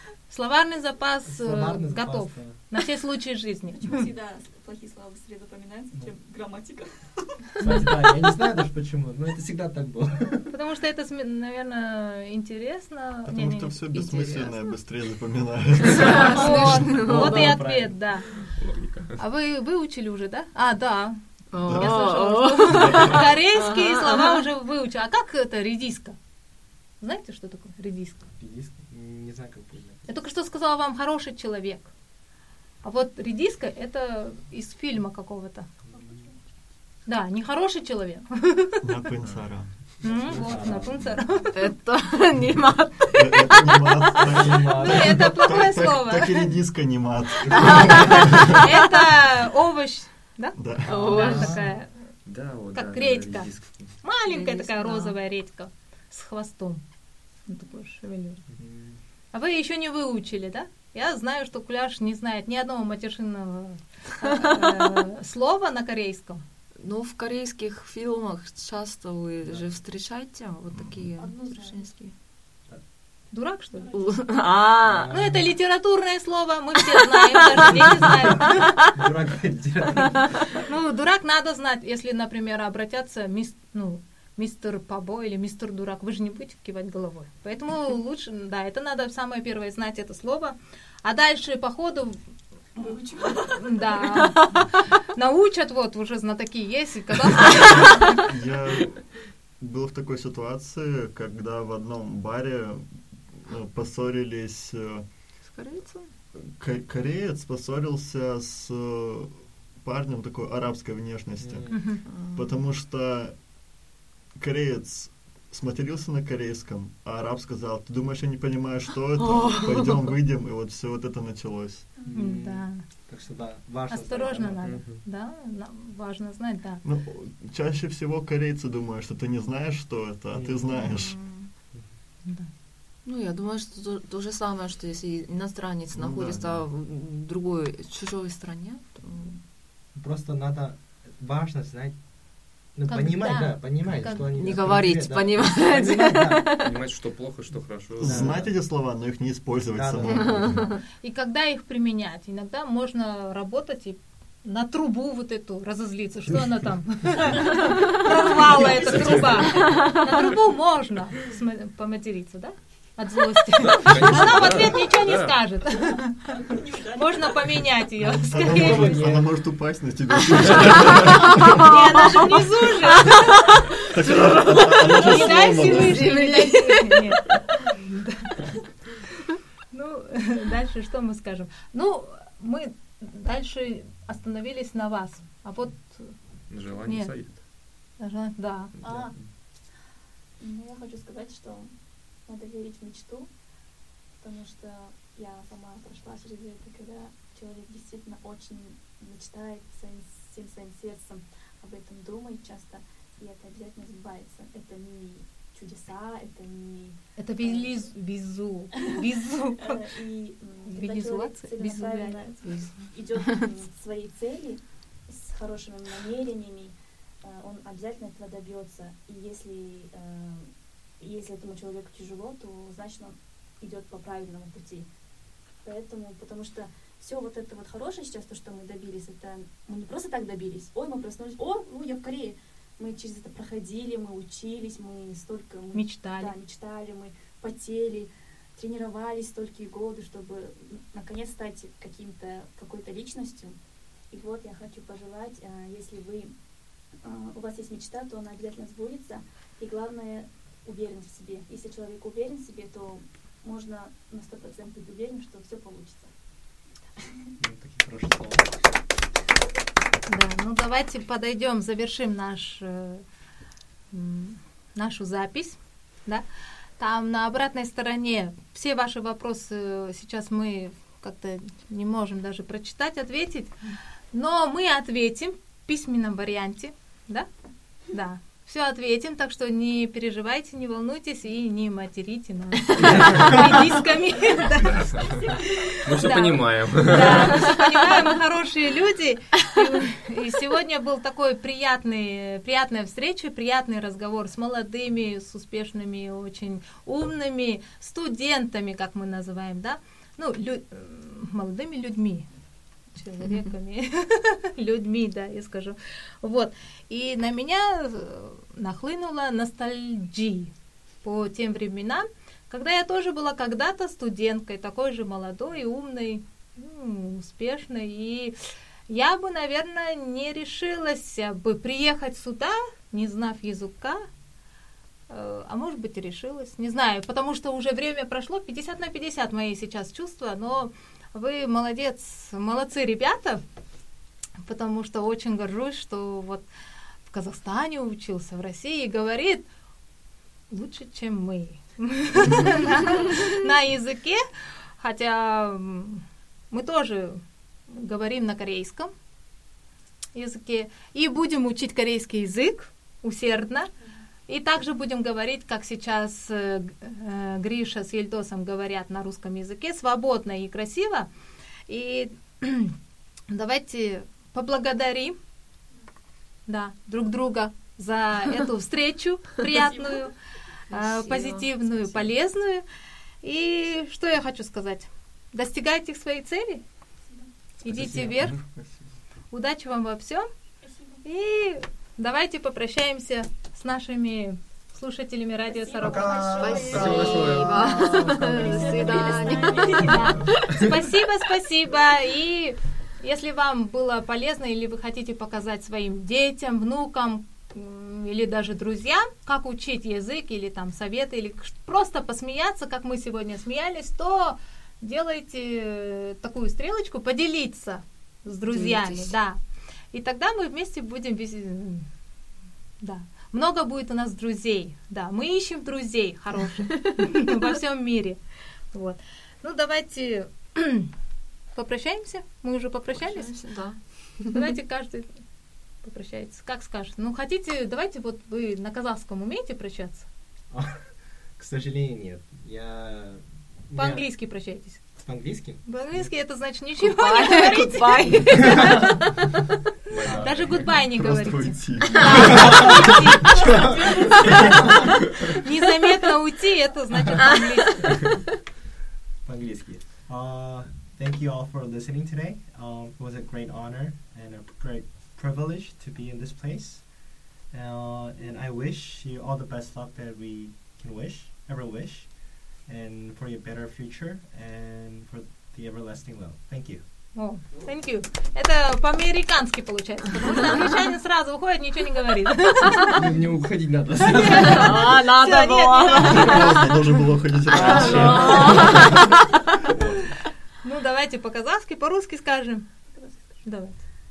Словарный запас э, словарный запас, готов да. на все случаи жизни. Почему всегда плохие слова быстрее запоминаются, Ну. чем грамматика? Кстати, да, я не знаю даже почему, но это всегда так было. Потому что это, наверное, интересно. Потому Не-не-не. что все бессмысленное Интересно. быстрее запоминается. Вот, и ответ, да. А вы выучили уже, да? А, да. Я слышала, корейские слова уже выучили. А как это редиска? Знаете, что такое редиска? Редиска? Не знаю, как. Я только что сказала вам хороший человек. А вот редиска это из фильма какого-то. Да, не хороший человек. На пенсара. М, Вот, Рапунцель. Это не мат. Это не мат. Ну, это плохое слово. Так и редиска не мат. Это овощ, да? Да. Овощ. такая Да, вот, Как да, редька. маленькая такая да. розовая редька с хвостом. Ну, такой шевелюр. А вы еще не выучили, да? Я знаю, что Куляш не знает ни одного матершинного э, слова на корейском. Ну, в корейских фильмах часто вы Да. же встречаете вот такие женские. Дурак, что ли? А, Ну, это литературное слово, мы все знаем, даже дети знают. Дурак. Ну, дурак надо знать, если, например, обратятся ну, мистер Пабо или мистер Дурак, вы же не будете кивать головой. Поэтому лучше, да, это надо самое первое знать это слово. А дальше по ходу. Да. Научат, вот, уже знатоки есть. и. Я был в такой ситуации, когда в одном баре э, поссорились э, С корейцем? ко- кореец поссорился с э, парнем такой арабской внешности, потому что кореец сматерился на корейском, а араб сказал, ты думаешь, я не понимаю, что это? Пойдем, выйдем, и вот все вот это началось. Да. Так что да, важно. знать, Осторожно да. надо. Да, важно знать, да. Ну, чаще всего корейцы думают, что ты не знаешь, что это, а ты знаешь. Да. Ну, я думаю, что то, то же самое, что если иностранец Ну да, находится да. в другой, чужой стране, то Просто надо важно знать, ну, Когда? понимать, да, понимать, Как- что они... не говорить, тебя, да. понимать. Понимать, да. Понимать, что плохо, что хорошо. Да. Знать эти слова, но их не использовать Да, да. самому. И когда их применять? Иногда можно работать и на трубу вот эту разозлиться. Что она там? Прорвала эта труба. На трубу можно поматериться, да? От злости. Она в ответ ничего не скажет. Можно поменять ее. Она Скорее может, всего. она может упасть на тебя. Не, она же внизу же. Не дай. Всевышний. Ну, дальше что мы скажем? Ну, мы дальше остановились на вас. А вот, Желание Нет. совет. да. А, ну, я хочу сказать, что надо верить в мечту, потому что я сама прошла через это, когда человек действительно очень мечтает своим, всем своим сердцем об этом думает часто, и это обязательно сбывается. Это не чудеса, это не... Это визу, визу, И Визуация, целенаправленно идет к своей цели с хорошими намерениями, э, он обязательно этого добьется. И если, э, если этому человеку тяжело, то значит он идет по правильному пути. Поэтому, потому что все вот это вот хорошее сейчас, то, что мы добились, это мы не просто так добились. Ой, мы проснулись, о, ну я в Корее. Мы через это проходили, мы учились, мы столько... Мы, Мечтали. Да, мечтали, мы потели, тренировались столькие годы, чтобы наконец стать каким-то, какой-то личностью. И вот я хочу пожелать, э, если вы, э, у вас есть мечта, то она обязательно сбудется. И главное, уверенность в себе. Если человек уверен в себе, то можно на сто процентов быть уверен, что все получится. Ну, такие хорошие слова. Да, ну давайте подойдем, завершим наш, э, нашу запись. Да? Там на обратной стороне все ваши вопросы сейчас мы как-то не можем даже прочитать, ответить. Но мы ответим в письменном варианте. Да? Да. Все ответим, так что не переживайте, не волнуйтесь и не материте нас редисками. Да. Мы все понимаем. Да, мы всё понимаем, мы хорошие люди. И, сегодня был такой приятный, приятная встреча, приятный разговор с молодыми, с успешными, очень умными студентами, как мы называем, да? Ну, молодыми людьми, человеками, людьми, да, я скажу. Вот. И на меня э, нахлынула ностальгия по тем временам, когда я тоже была когда-то студенткой, такой же молодой, умной, м, успешной. И я бы, наверное, не решилась бы приехать сюда, не знав языка, Э, а может быть и решилась, не знаю, потому что уже время прошло, 50 на 50 мои сейчас чувства, но вы молодец, молодцы ребята, потому что очень горжусь, что вот в Казахстане учился, в России, и говорит лучше, чем мы на языке, хотя мы тоже говорим на корейском языке и будем учить корейский язык усердно. И также будем говорить, как сейчас э, э, Гриша с Ельдосом говорят на русском языке, свободно и красиво. И давайте поблагодарим да, друг друга за эту встречу приятную, э, позитивную, полезную. И что я хочу сказать? Достигайте своей цели, идите Спасибо. вверх, удачи вам во всем. И давайте попрощаемся с нашими слушателями радио Спасибо Сорока. Спасибо свидания. Спасибо, спасибо. И если вам было полезно или вы хотите показать своим детям, внукам или даже друзьям, как учить язык или там советы, или просто посмеяться, как мы сегодня смеялись, то делайте э, такую стрелочку, поделиться с друзьями, Делитесь. да. И тогда мы вместе будем да. Много будет у нас друзей, да. Мы ищем друзей хороших во всем мире. Вот. Ну, давайте попрощаемся. Мы уже попрощались. Да. Давайте каждый попрощается. Как скажет. Ну, хотите, давайте вот вы на казахском умеете прощаться? К сожалению, нет. Я... я- По-английски прощайтесь. По-английски? По-английски это значит ничего не говорите. Даже гудбай не говорите. Незаметно уйти, это значит. По-английски. Thank you all for listening today. Um, it was a great honor and a great privilege to be in this place. Uh, and I wish you all the best luck that we can wish, ever wish, and for your better future and for the everlasting love. Thank you. О, oh, thank you. Это по-американски получается, потому что англичанин сразу уходит, ничего не говорит. Не уходить надо. А, надо было. Должен был уходить Ну, давайте по-казахски, по-русски скажем. Давайте.